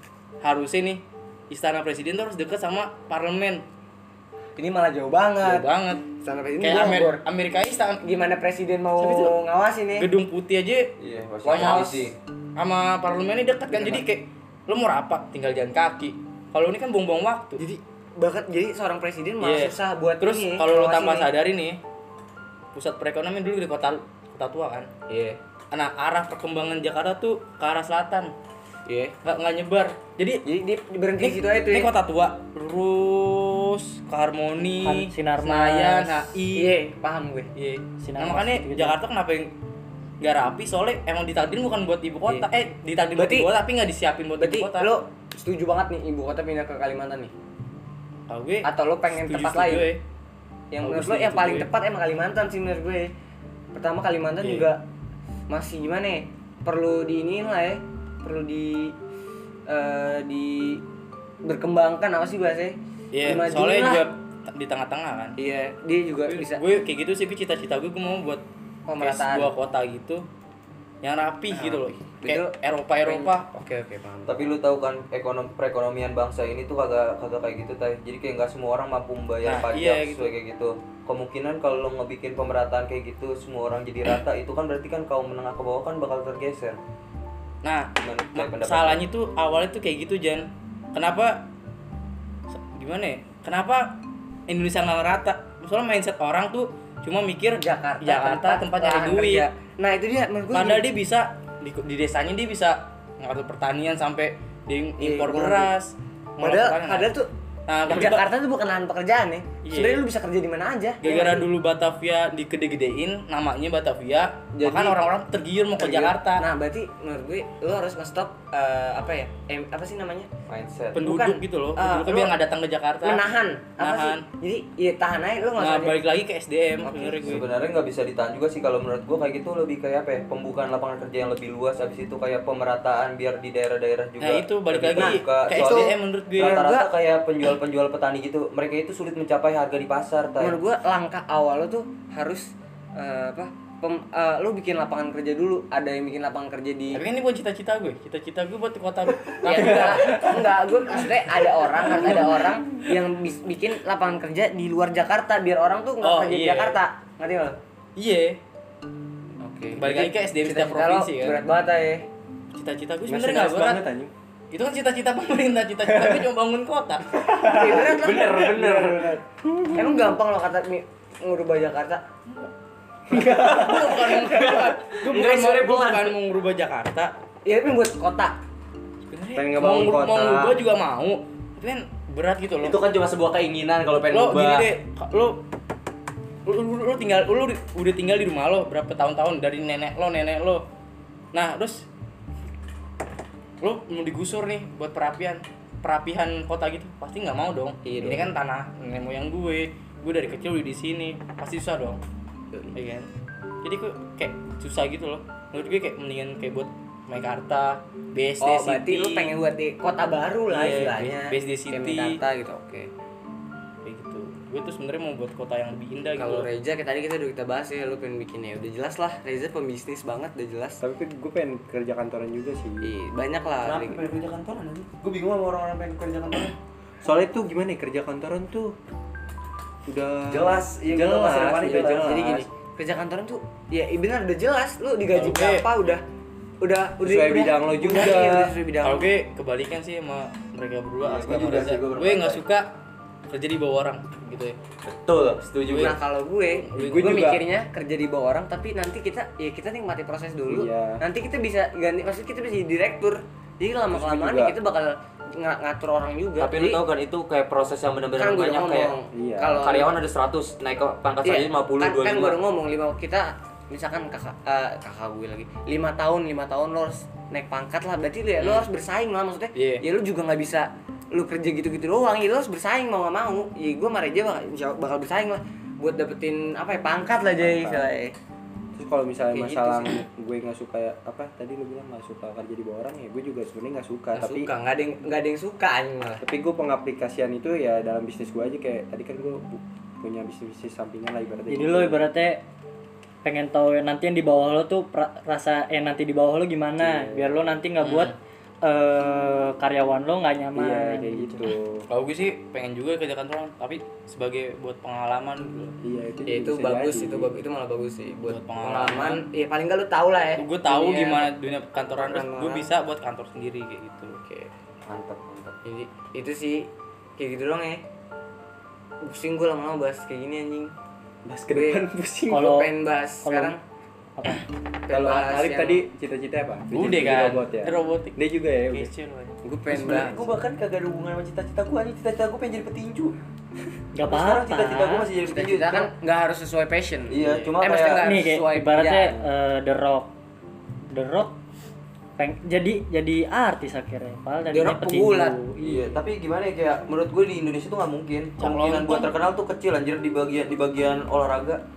harusnya nih istana presiden tuh harus dekat sama parlemen Ini malah jauh Jauh banget. banget Istana presiden kayak Bogor. Amer- Amerika istana Gimana presiden mau Tapi itu- ngawasin nih? gedung putih aja Iya, White Washington House DC. sama parlemennya dekat kan jadi kayak lo mau rapat tinggal jalan kaki kalau ini kan buang-buang waktu Jadi bahkan jadi seorang presiden malah Iya. susah buat terus ini, kalau lo ngawasin tambah nih. sadari nih pusat perekonomian dulu di kota kota tua kan Iya. nah arah perkembangan Jakarta tuh ke arah selatan Iya. nggak nggak nyebar jadi Jadi dia berhenti ini, di situ aja tuh. ya. ini kota tua terus ke harmoni Han- Sinarmas. Senayan HI Iya, paham gue. Iya. nah Sinarmas makanya gitu-gitu. Jakarta kenapa yang nggak rapi soalnya emang ditakdirin bukan buat ibu kota eh ditakdirin Iya. buat Berarti- ibu kota tapi nggak disiapin buat Berarti ibu kota lo setuju banget nih ibu kota pindah ke Kalimantan nih? Kalau gue eh. Atau lo pengen tempat lain? setuju-setuju Yang Kalau menurut gue lo ya. setuju yang paling gue. tepat emang Kalimantan sih menurut gue. Pertama Kalimantan Iya. juga masih gimana ya? Perlu diinin lah ya. Perlu di eh, di berkembangkan apa sih bahasanya? ya iya Dimajuin soalnya lah. juga t- di tengah-tengah kan Iya, dia juga bisa gue kayak gitu sih gue cita-cita gue, gue mau buat kayak Pemerataan. sebuah kota gitu yang rapi gitu loh Betul. kayak Eropa Eropa Oke, oke, paham. Tapi lu tahu kan ekonom perekonomian bangsa ini tuh kagak kagak kayak gitu tai. Jadi kayak nggak semua orang mampu membayar Nah, pajak iya, gitu. sesuai kayak gitu. Kemungkinan kalau lu ngebikin pemerataan kayak gitu semua orang jadi rata itu kan berarti kan kaum menengah ke bawah kan bakal tergeser. Nah, Gimana kayak ma- pendapat salahnya tuh awalnya tuh kayak gitu Jan. Kenapa? se- Gimana ya? Kenapa Indonesia nggak rata? Soalnya mindset orang tuh cuma mikir Jakarta, tempat, nyari lahan duit. kerja. Nah, itu dia menurut gue. Padahal dia bisa di, di desanya dia bisa ngatur pertanian sampai dia impor kurang beras. Iya, ngolah Padahal, pertanian. padahal tuh nah, di tiba-tiba Jakarta tuh bukan lahan pekerjaan ya. Iya. Sebenarnya lu bisa kerja di mana aja. gara-gara dulu Batavia digede-gedein namanya Batavia, Jadi- bahkan orang-orang tergiur mau ke Jakarta. Nah, berarti menurut gue lu harus nge-stop eh, apa ya? Em, apa sih namanya? mindset. penduduk bukan. gitu loh, Ah, penduduk lu biar nggak datang ke Jakarta. Menahan. Apa Menahan. sih? Jadi, ya tahan aja lu enggak Nah, usah. balik lagi ke SDM sebenarnya gue. Sebenarnya nggak bisa ditahan juga sih kalau menurut gua kayak gitu lebih kayak apa ya? Pembukaan lapangan kerja yang lebih luas habis itu kayak pemerataan biar di daerah-daerah juga. Nah, itu balik lebih lagi terbuka. ke Soalnya SDM menurut gue. Rata-rata kayak penjual-penjual petani gitu, mereka itu sulit mencapai harga di pasar, Tay. menurut gue langkah awal lo tuh harus eh, apa? Pem, eh, lu bikin lapangan kerja dulu. Ada yang bikin lapangan kerja di Tapi kan ini bukan cita-cita gue. Cita-cita gue buat kota Ya, rapi. enggak, enggak, gue maksudnya ada orang, harus ada orang yang bis- bikin lapangan kerja di luar Jakarta biar orang tuh nggak Oh, kerja di iya. Jakarta, ngerti nggak? lo? Iya. Oke. Balik lagi ke SDM setiap Cita-cita lo provinsi kan. Berat banget ya. cita-cita gue Nggak sebenarnya nggak serius berat banget, anjing. itu kan cita-cita pemerintah cita-cita gue cuma bangun kota bener bener Emang gampang loh kata mi- ngubah Jakarta. gue bukan gue bukan mau gue bukan mau merubah Jakarta Ya tapi buat kota. sebenarnya Pengen mau ngebangun ngeru- mau kota. merubah juga mau tapi kan berat gitu loh Itu kan cuma sebuah keinginan kalau pengen lo gini ngubah. deh ka- lo lo, lo- lo tinggal lo di- udah tinggal di rumah lo berapa tahun-tahun dari nenek lo nenek lo nah terus lo mau digusur nih buat perapian perapihan kota gitu pasti nggak mau dong Iya ini dong. kan tanah nenek moyang gue gue dari kecil udah di sini pasti susah dong iya kan jadi gue kayak susah gitu loh menurut gue kayak mendingan kayak buat Mekarta, BSD Oh, City. berarti lu pengen buat di kota baru lah Iya, istilahnya. based di Kayak city. Jakarta gitu, oke. kayak gitu. Gue tuh sebenarnya mau buat kota yang lebih indah gitu. Kalau loh. Reza kayak tadi kita udah kita bahas ya, lu pengen bikin ya udah jelas lah. Reza pembisnis banget, udah jelas. Tapi gue pengen kerja kantoran juga sih. Ih, banyak lah. Kenapa pengen kerja kantoran anjing? Gue bingung sama orang-orang pengen kerja kantoran. Soalnya tuh gimana ya kerja kantoran tuh udah Jelas, iya, jelas, jelas, jelas, jelas. Jadi gini, kerja kantoran tuh ya iya benar udah jelas lu digaji Oke. berapa udah udah udah Sesuai udah- bidang lo udah, juga. iya, udah sesuai bidang Kalau lo. gue kebalikan sih sama mereka berdua. Iya, Asma gue sama juga Reza. sih, gue Gue nggak berpendapat. suka kerja di bawah orang gitu ya. Betul, setuju gue. Nah kalau gue, Gue gue, juga. mikirnya kerja di bawah orang, tapi nanti kita ya kita nikmati proses dulu. Iya. Nanti kita bisa ganti, maksud kita bisa jadi direktur. Jadi lama kelamaan juga. kita bakal nga- ngatur orang juga. Tapi Jadi, lu tau kan itu kayak proses yang benar-benar kan gue udah banyak kayak ngomong Iya. kalau karyawan ada 100, naik ke pangkat Iya, selanjutnya 50, kan, 25. kan gue udah ngomong lima kita misalkan kakak eh, kakak gue lagi lima tahun lima tahun lo harus naik pangkat lah berarti lo, ya, lo harus bersaing lah maksudnya Iya. ya lo juga nggak bisa lo kerja gitu-gitu doang ya lo harus bersaing mau nggak mau ya gue sama Reja bakal, insya Allah bakal bersaing lah buat dapetin apa ya pangkat lah jadi Pangkat. istilahnya Terus kalau misalnya Kayak gitu masalah sih. gue nggak suka ya, apa tadi lu bilang nggak suka kerja di bawah orang ya gue juga sebenarnya nggak suka nggak tapi suka nggak ada yang nggak ada yang suka anjing malah tapi gue pengaplikasian itu ya dalam bisnis gue aja kayak tadi kan gue bu- punya bisnis bisnis sampingan lah ibaratnya Jadi gitu. lo ibaratnya pengen tahu yang nanti yang di bawah lo tuh pra- rasa eh nanti di bawah lo Iya. gimana biar lo nanti nggak buat eh, karyawan lo nggak nyaman iya kayak gitu Kalau gue sih pengen juga kerja kantoran, tapi sebagai buat pengalaman gitu. loh. iya itu, ya itu bisa bagus jadi. itu bagus itu malah bagus sih buat, Buat pengalaman. pengalaman ya paling nggak lo tau lah ya Eh, Gue tahu Iya. gimana dunia kantoran, terus gue Kantoran. bisa buat kantor sendiri kayak gitu. oke Mantap, mantap. Jadi itu sih kayak gitu doang ya. Pusing gue lama-lama bahas kayak gini anjing. bahas ke depan Gue- pusing Gue Kalau- pengen bahas kalau- sekarang. apa Pengen kalau bahas Alif yang- tadi cita-cita apa Udah Jadi kan, robot ya Ini robotik. dia juga ya udah. Kecil lah. gue pengen bahas. Sebenarnya gue bahkan kagak ada hubungan sama cita-cita gue anjing cita-cita gue pengen jadi petinju nggak Terus sekarang apa-apa cita-cita gue masih jadi petinju Cita-cita kan nggak harus sesuai passion. iya cuma eh maksudnya kayak nggak nih harus kayak sesuai ibaratnya kerjaan. eh, The Rock The Rock peng jadi jadi artis akhirnya padahal The tadinya Rock petinju. pegulat. iya Iya, tapi gimana ya kayak menurut gue di Indonesia tuh nggak mungkin. Cak Kemungkinan lontong. buat terkenal tuh kecil anjir di bagian di bagian olahraga